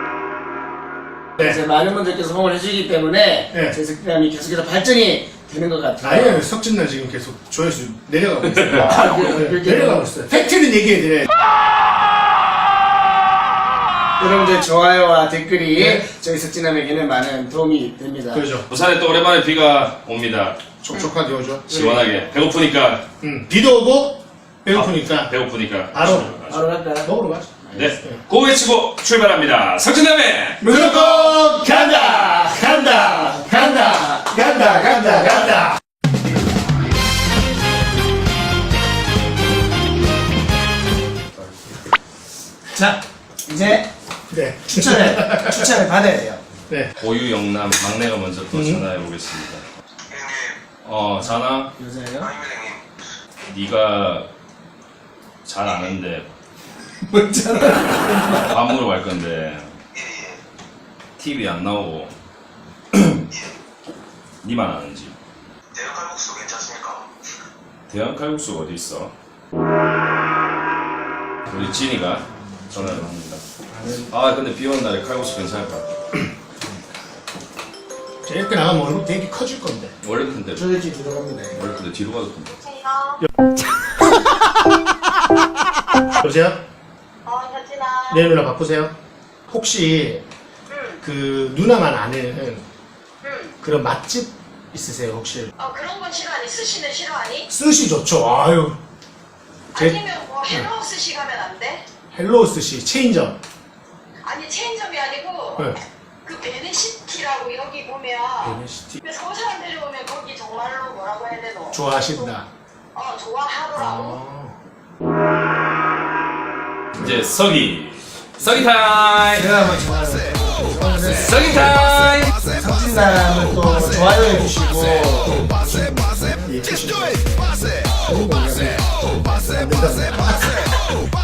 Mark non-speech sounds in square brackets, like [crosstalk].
네. 이제 많은 분들께서 호응을 해주기 때문에 네. 제 스크램이 계속해서 발전이 되는 것 같아요 아니에요. 석진환 지금 계속 조회수 내려가고 있어요. [laughs] 아, 그래요? 네, 그렇게 내려가고 있어요. 팩트는 얘기해드려요. 여러분들 좋아요와 댓글이 네. 저희 석진남에게는 많은 도움이 됩니다 그러죠. 부산에 또 오랜만에 비가 옵니다. 촉촉하게 오죠. 시원하게. 배고프니까. 음, 비도 오고 배고프니까 배고프니까. 바로 바로 갈까요? 먹으러 가죠. 네. 고 외치고 출발합니다. 석진남의 무조건 간다 간다 간다 간다 간다 간다 자 이제 네. 추천을 추천을 받아야 돼요 네. 고유 영남 막내가 먼저 또 전화해 보겠습니다. 어, 자나? 여자예요? 네가 잘 아는데 [laughs] 뭔잖아 밥 먹으러 갈 건데 TV 안 나오고 니만 아는지. 대형 칼국수 괜찮습니까? 대한 칼국수가 어디 있어? 우리 진이가 전화를 합니다. 아 근데 비 오는 날에 칼국수 괜찮을 것 같아. 자, 이렇게 나가면 얼굴 되게 커질 건데. 원래 큰데 저희끼리 들어갑니다 원래 근데 뒤로 가도 큰데. [laughs] 여보세요? 어, 현진아. 네, 누나 바쁘세요? 혹시 응, 그 누나만 아는 응. 그런 맛집 있으세요, 혹시? 어, 그런 건 싫어하니? 스시는 싫어하니? 스시 좋죠. 아유. 제 아니면 뭐 헬로우 스시 가면 안 돼? 헬로우 스시 체인점. 아니, 체인점이 아니고 네. 그 베네시티라고 여기 보면 베네시티. 그 서울 사람들이 오면 거기 정말로 뭐라고 해야 되노? 좋아하신다. 어, 좋아하더라고. 아. 이제 서기 서기 타임 제가 한번 전화를 오늘은 서기 타임 석진남을 또 좋아요해 주시고 예, 주시죠.